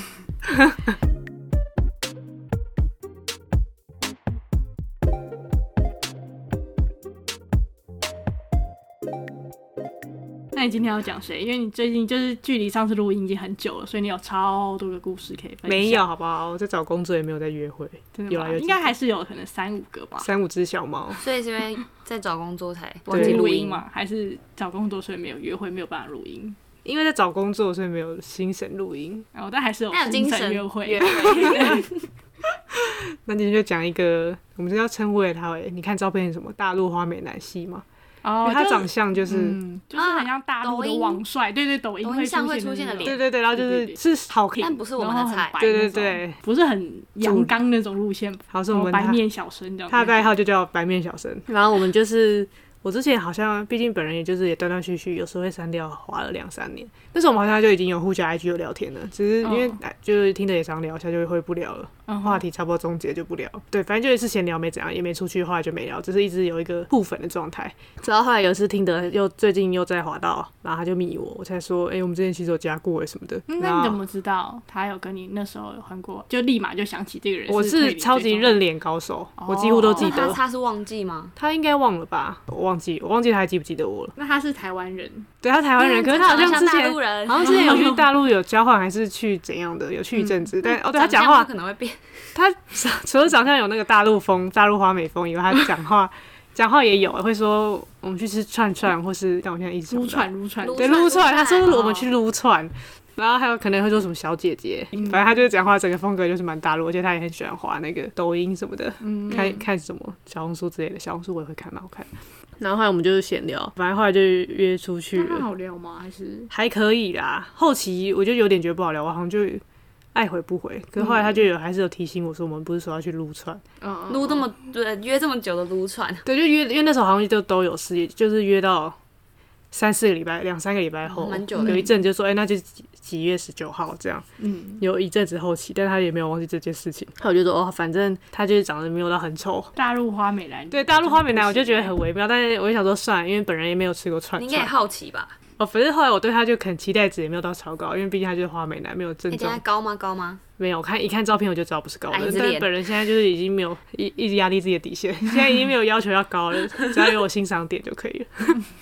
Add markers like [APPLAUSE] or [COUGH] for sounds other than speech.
那你今天要讲谁？因为你最近就是距离上次录音已经很久了，所以你有超多的故事可以分享。没有，好不好？我在找工作，也没有在约会，真的有吗啊有几应该还是有可能三五个吧。三五只小猫。所以是因为在找工作才忘对记对录录音音？嘛，还是找工作，所以没有约会，没有办法录音。因为在找工作，所以没有心神录音。然后但还是有那有精神神约会。约那今天就讲一个，我们就要称呼为他为，你看照片是什么？大陆花美男系嘛？因 [LAUGHS] 哦为，他就长相就是，嗯，就是很像大陆啊抖的音网帅，对对，抖音抖音会上会出出现现的的那种对对对，然后就对是对是好看，但不是我们然的后很菜白，对对那种对，不是很阳刚那种路线，好是然我后们哦白他面小生这样子。他的代号就叫白面小生。然后我们就是。我之前好像，毕竟本人也就是也断断续续，有时候会删掉，花了两三年。但是我们好像就已经有互加 IG 有聊天了，只是因为、哦哎就是听的也常聊一下，就会不聊了。嗯话题差不多终结就不聊，对，反正就一次闲聊没怎样，也没出去，后来就没聊，只是一直有一个互粉的状态。直到后来有一次听得又最近又在滑到，然后他就密我，我才说，哎、我们之前其实有加过诶欸什么的。嗯然那后你怎么知道他有跟你那时候有换过？就立马就想起这哦个人。我是推是理超级追踪认脸高手，我几乎都记那哦他得。他是忘记吗？他应该忘了吧？我忘记，我忘记他还记不记得我了。的。那他是台湾人，对他台湾人，可啊是他好像之大前陆人，好像之 [LAUGHS] 前有去大陆有交换，还是去怎样的？有去一阵子，但哦，对他长相讲话不可能会变。他长 [LAUGHS] 除了长相有那个大陆风、大陆花美风以外，他讲话讲话也有会说我们去吃串串，或是但我现在一直想不撸到串撸串撸，对串撸串，他说撸串我们去撸串，然后还有可能会说什么小姐姐，嗯反正他就是讲话整个风格就是蛮大陆，而且他也很喜欢滑那个抖音什么的，嗯看看什么小红书之类的，小红书我也会看，蛮好看。然后后来我们就是闲聊，反正后来就约出去那他了，好聊吗？还是还可以啦。后期我就有点觉得不好聊，我好像就爱回不回。可是后来他就有还是有提醒我说，我们不是说要去撸串。嗯撸这么对约这么久的撸串，对，就约，因为那时候好像就都有事，就是约到三四个礼拜、两三个礼拜后，蛮久的哦有一阵就说，哎、那就几几月十九号这样，嗯，有一阵子后期，但他也没有忘记这件事情。那我就说，哦，反正他就是长得没有到很丑。大陆花美男对大陆花美男，我就觉得很微妙，但是我就想说算了，因为本人也没有吃过串你应该也串。好奇吧？哦，反正后来我对他就很期待值也没有到超高，因为毕竟他就是花美男，没有正你哎等宗一下高吗？高吗？没有，我看一看照片我就知道不是高矮的，子但脸本人现在就是已经没有一一直压低自己的 [LAUGHS] 底线，现在已经没有要求要高了，只要有我欣赏点就可以了。 [LAUGHS]